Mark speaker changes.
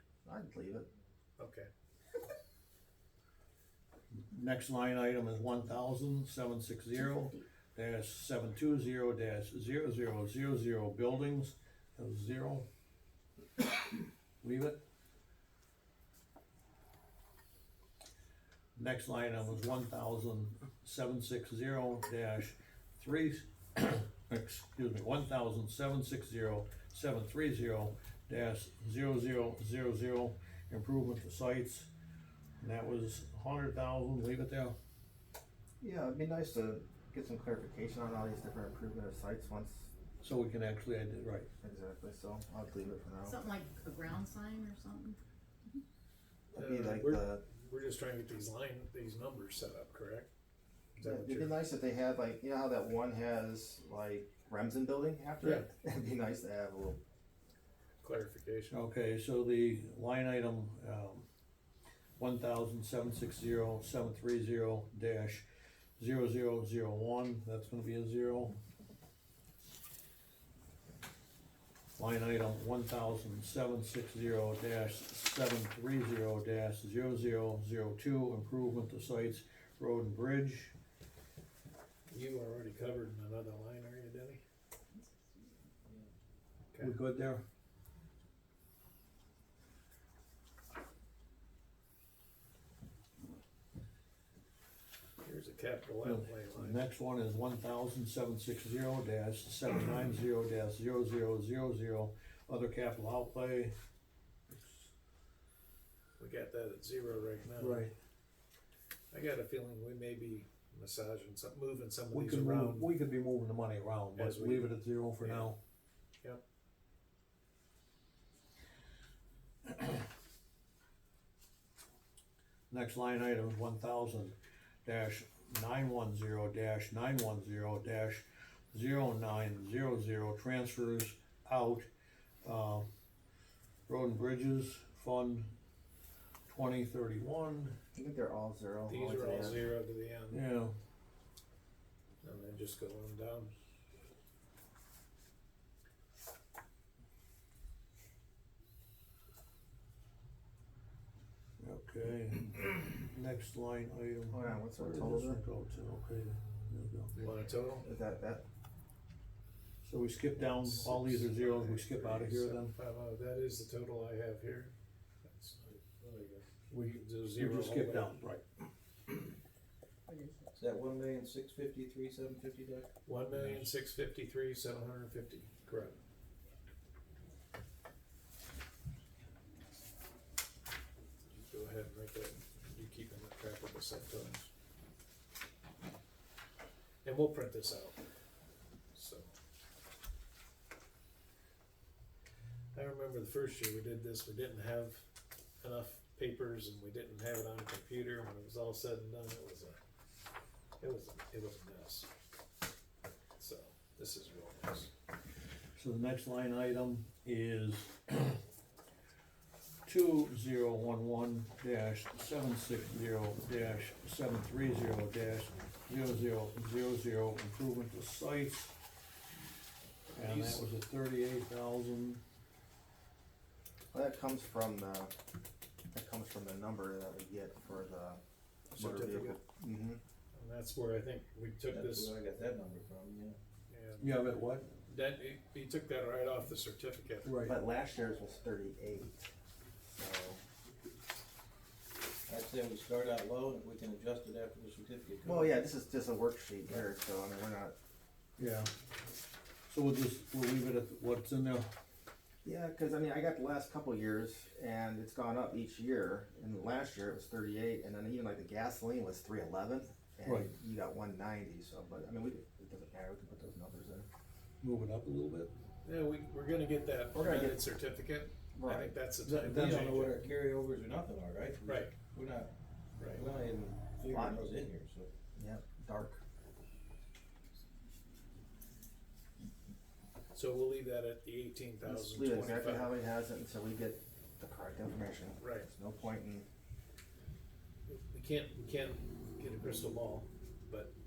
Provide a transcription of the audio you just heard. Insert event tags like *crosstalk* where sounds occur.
Speaker 1: I'd leave it.
Speaker 2: Okay.
Speaker 3: Next line item is one thousand seven six zero dash seven two zero dash zero zero zero zero buildings, that was zero. Leave it. Next line item is one thousand seven six zero dash three, *coughs* excuse me, one thousand seven six zero seven three zero dash zero zero zero zero, improvement to sites. And that was a hundred thousand, leave it there.
Speaker 1: Yeah, it'd be nice to get some clarification on all these different improvement of sites once,
Speaker 3: So we can actually add it right.
Speaker 1: exactly, so I'd leave it for now.
Speaker 4: Something like a ground sign or something?
Speaker 1: It'd
Speaker 2: Uh,
Speaker 1: be like
Speaker 2: we're-
Speaker 1: the,
Speaker 2: We're just trying to get these line, these numbers set up, correct? Is that what
Speaker 1: it'd be
Speaker 2: you're-
Speaker 1: nice if they had like, you know how that one has like Remsen building after it? It'd be nice to have a little,
Speaker 2: clarification?
Speaker 3: Okay, so the line item, um, one thousand seven six zero seven three zero dash zero zero zero one, that's gonna be a zero. Line item one thousand seven six zero dash seven three zero dash zero zero zero two, improvement to sites, road and bridge.
Speaker 2: You are already covered in another line, are you, Denny?
Speaker 3: We
Speaker 2: Okay,
Speaker 3: good there?
Speaker 2: here's a capital
Speaker 3: Yeah.
Speaker 2: outlay
Speaker 3: The
Speaker 2: line.
Speaker 3: Next one is one thousand seven six zero dash seven nine zero dash zero zero zero zero, other capital outlay.
Speaker 2: We got that at zero right now. I got a feeling we may be massaging some, moving some of
Speaker 3: We
Speaker 2: these
Speaker 3: could move,
Speaker 2: around.
Speaker 3: we could be moving the money around, but
Speaker 2: As we-
Speaker 3: leave it at zero for
Speaker 2: yeah.
Speaker 3: now.
Speaker 2: Yep.
Speaker 3: *coughs* Next line item is one thousand dash nine one zero dash nine one zero dash zero nine zero zero, transfers out, uh, road and bridges, fund twenty thirty-one,
Speaker 1: I think they're all zero.
Speaker 2: These
Speaker 1: all
Speaker 2: are
Speaker 1: to the
Speaker 2: all
Speaker 1: end.
Speaker 2: zero to the end,
Speaker 3: yeah.
Speaker 2: and then just go on down.
Speaker 3: Okay, *coughs* next line item.
Speaker 1: Hold on, what's our
Speaker 3: Where did
Speaker 1: total
Speaker 3: this one
Speaker 1: there?
Speaker 3: go to? Okay, there we go.
Speaker 2: You want a total?
Speaker 1: Is that, that,
Speaker 3: So we skip down, all these are zeros, we skip out of here then?
Speaker 2: Five oh, that is the total I have here. That's- oh, there we go.
Speaker 3: We,
Speaker 2: There's
Speaker 3: we
Speaker 2: zero
Speaker 3: just skip
Speaker 2: all the way.
Speaker 3: down, right.
Speaker 5: Is that one million, six fifty-three, seven fifty, Doug?
Speaker 2: One million, six fifty-three, seven hundred and fifty, correct. You Go ahead and make that, you keep in track of the subtotals. And we'll print this out, so. I remember the first year we did this, we didn't have enough papers and we didn't have it on a computer, and it was all said and done, it was a, it was, it was a mess. So this is real nice.
Speaker 3: So the next line item is *clears throat* two zero one one dash seven six zero dash seven three zero dash zero zero zero zero, improvement to sites. And that
Speaker 2: These-
Speaker 3: was a thirty-eight thousand,
Speaker 1: well, that comes from the, that comes from the number that we get for the motor vehicle.
Speaker 2: Certificate.
Speaker 1: Mm-hmm.
Speaker 2: And that's where I think we took
Speaker 5: That's
Speaker 2: this,
Speaker 5: where I got that number from, yeah.
Speaker 2: and
Speaker 3: yeah, but what?
Speaker 2: that, he- he took that right off the certificate.
Speaker 3: Right.
Speaker 1: But last year's was thirty-eight, so,
Speaker 5: I'd say we start out low and we can adjust it after the certificate. comes.
Speaker 1: well, yeah, this is just a worksheet here, so I mean, we're not,
Speaker 3: Yeah. So we'll just, we'll leave it at what's in there.
Speaker 1: yeah, cause I mean, I got the last couple years, and it's gone up each year, and last year it was thirty-eight, and then even like the gasoline was three eleven, and
Speaker 3: Right.
Speaker 1: you got one ninety, so, but, I mean, we, it doesn't matter, we can put those numbers in.
Speaker 3: Move it up a little bit.
Speaker 2: Yeah, we, we're gonna get that
Speaker 1: We're gonna get-
Speaker 2: amended certificate. I think that's the time.
Speaker 5: We
Speaker 2: to
Speaker 5: don't
Speaker 2: change
Speaker 5: know
Speaker 2: it.
Speaker 5: what our carryovers or nothing are, right?
Speaker 2: Right,
Speaker 5: We're not,
Speaker 2: right.
Speaker 5: we're not even figuring
Speaker 1: Fine.
Speaker 5: those in here, so.
Speaker 1: Yep, dark,
Speaker 2: So we'll leave that at the eighteen
Speaker 1: let's
Speaker 2: thousand
Speaker 1: leave it exactly
Speaker 2: twenty-five.
Speaker 1: how he has it until we get the correct information,
Speaker 2: Right,
Speaker 1: there's no point in,
Speaker 2: we can't, we can't get a crystal ball, but